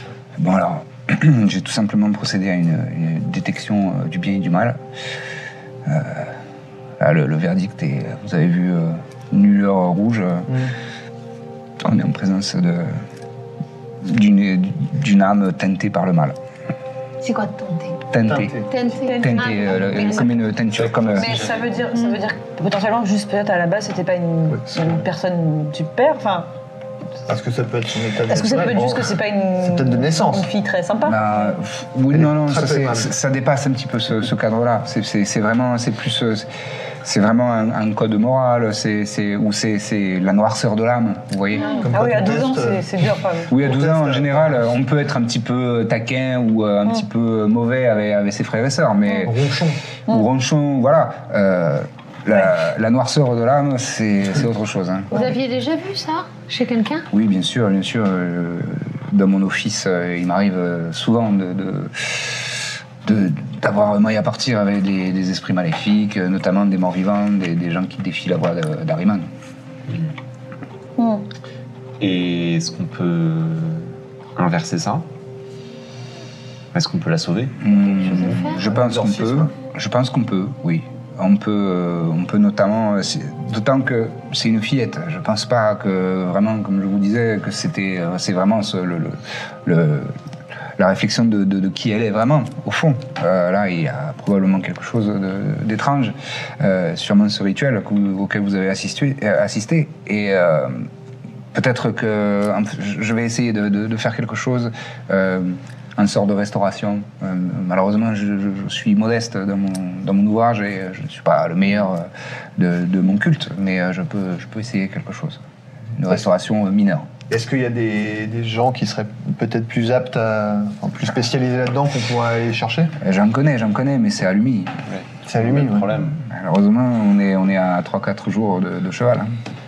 Bon alors, j'ai tout simplement procédé à une, une détection euh, du bien et du mal. Euh, là, le, le verdict est, vous avez vu, euh, une lueur rouge. euh, On est en présence de d'une d'une âme teintée par le mal. C'est quoi tenter Teintée. TNT. Teintée, Ah, euh, le- oui, comme une teinture, comme... euh, Mais ça veut dire, ça veut dire que potentiellement que juste peut-être à la base c'était pas une, Ouais, c'est- une personne du père. Enfin, Est-ce que ça peut être son état est-ce que ça peut naturel être juste Bon. que c'est pas une, Oh. C'est peut-être de naissance. une fille très sympa Bah, pff, oui, Elle est non, non, très ça, peu c'est- aimable. c'est- ça dépasse un petit peu ce, ce cadre-là. C'est- C'est c'est vraiment, c'est plus, euh, c'est vraiment un, un code moral. C'est c'est- ou c'est c'est la noirceur de l'âme, vous voyez. Comme Ah quand oui, à on 12 ans teste, c'est- euh, c'est dur. Enfin, Oui, à Pour 12 ans, en tester. général, euh, on peut être un petit peu taquin ou euh, un petit peu mauvais avec, avec ses frères et sœurs, mais Ronchon. ou ronchon, voilà. Euh, la, la noirceur de l'âme, c'est c'est autre chose. hein. Vous aviez déjà vu ça chez quelqu'un Oui, bien sûr, bien sûr. euh, dans mon office, euh, il m'arrive euh, souvent de. de- de- d'avoir maille à partir avec des, des esprits maléfiques, euh, notamment des morts vivants, des, des gens qui défient la voie de- d'Ariman. Et est-ce qu'on peut inverser ça Est-ce qu'on peut la sauver Hmm, chose à faire hein. je pense qu'on peut. Exorcisme. Je pense qu'on peut, oui. On peut, euh, on peut notamment, euh, c'est- d'autant que c'est une fillette. Je pense pas que vraiment, comme je vous disais, que c'était, euh, c'est vraiment ce- le, le- le- la réflexion de, de- de qui elle est vraiment, au fond. Euh, là, il y a probablement quelque chose de- d'étrange, euh, sûrement ce rituel que vous- auquel vous avez assisté, euh, assisté. et euh, peut-être que en f- je vais essayer de, de- de faire quelque chose. euh, un sort de restauration. Euh, malheureusement, je, je- je suis modeste dans mon, dans mon ouvrage et euh, je ne suis pas le meilleur euh, de, de mon culte, mais euh, je peux, je peux essayer quelque chose. Une restauration euh, mineure. Est-ce qu'il y a des, des gens qui seraient peut-être plus aptes à. enfin, plus spécialisés là-dedans qu'on pourrait aller chercher Euh, J'en connais, j'en connais, mais c'est à lui. C'est Pas allumé, de problème. Malheureusement, on est, on est à 3-4 jours de, de cheval. hein.